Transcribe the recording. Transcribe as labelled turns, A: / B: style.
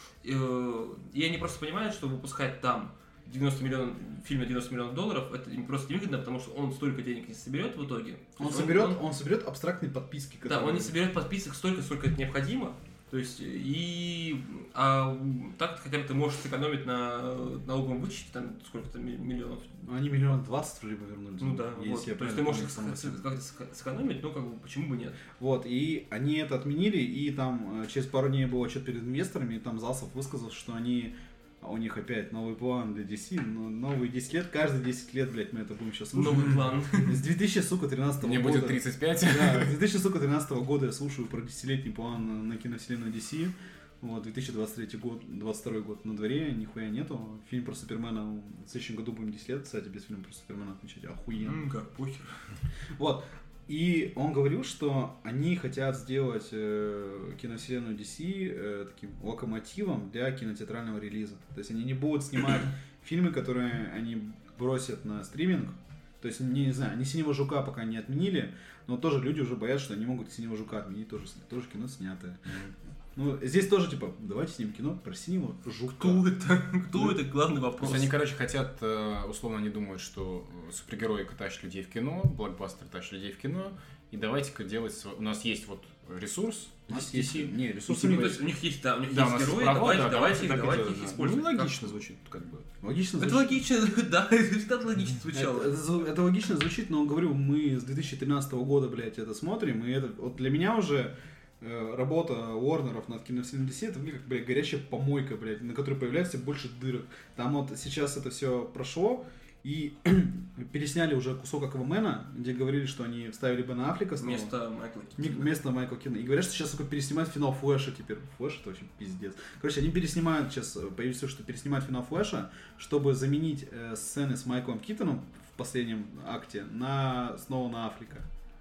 A: Э, И они просто понимают, что выпускать там 90 миллионов, фильме 90 миллионов долларов, это им просто невыгодно, потому что он столько денег не соберет в итоге. То
B: Он
A: есть
B: соберет, он соберет абстрактные подписки,
A: да,
B: которые...
A: он не соберет подписок столько, сколько это необходимо. То есть, и а так хотя бы ты можешь сэкономить на э, налоговом вычете, там сколько-то ми- миллионов.
B: Они миллион двадцать вроде бы вернули.
A: Ну да,
B: если я
A: вот. То есть ты
B: правильно
A: можешь
B: помню
A: их
B: информацию.
A: сэк- как-то сэк- сэкономить, но как бы почему бы нет?
B: Вот, и они это отменили, и там э, через пару дней был отчет перед инвесторами, и там Засов высказал, что они а у них опять новый план для DC, но новые 10 лет, каждые 10 лет, блядь, мы это будем сейчас слушать.
A: Новый план.
B: С 2013
C: Мне
B: года.
C: будет 35.
B: Да, с 2013 года я слушаю про десятилетний план на киновселенную DC. Вот, 2023 год, 22 год на дворе, нихуя нету. Фильм про Супермена в следующем году будем 10 лет, кстати, без фильма про Супермена отмечать, охуенно.
A: М, Как похер.
B: Вот. И он говорил, что они хотят сделать э, киновселенную DC э, таким локомотивом для кинотеатрального релиза. То есть они не будут снимать фильмы, которые они бросят на стриминг. То есть, не, не знаю, они «Синего жука» пока не отменили, но тоже люди уже боятся, что они могут «Синего жука» отменить, тоже, сня- тоже кино снятое. Ну, здесь тоже, типа, давайте снимем кино про «Синего жука».
A: Кто это? Кто это? Главный
C: То
A: вопрос.
C: есть они, короче, хотят, э, условно, они думают, что э, супергероика тащит людей в кино, блокбастер тащит людей в кино, и давайте-ка делать... сво- У нас есть вот ресурс.
B: У нас
C: DC.
B: есть... Не,
A: Ну,
B: ресурсы
A: то
B: есть.
A: есть у них есть, да, у них
C: Да, у
A: есть
C: нас
A: герои,
C: есть права,
A: давайте,
C: да,
A: давайте, их-
C: так и
A: давайте
C: делаем,
A: их
C: да.
A: использовать.
C: Ну, логично звучит, как бы.
B: Логично
A: Это
B: звучит.
A: логично, да, результат логично звучало.
B: Это, это зву- это логично звучит, но говорю, мы с 2013 года, блядь, это смотрим, и это вот для меня уже э, работа Уорнеров над киновселенной DC это выглядит как, блядь, горячая помойка, блядь, на которой появляется больше дырок. Там вот сейчас это все прошло, и пересняли уже кусок Аквамена, где говорили, что они вставили Бена Аффлека снова.
A: Вместо Майкла
B: Ник-
A: Китона.
B: Вместо Майкла Кина. И говорят, что сейчас только переснимают финал Флэша теперь. Флэш это вообще пиздец. Короче, они переснимают сейчас, э, появилось, всё, что переснимают финал Флэша, чтобы заменить э, сцены с Майклом Китоном в последнем акте на снова на Африка.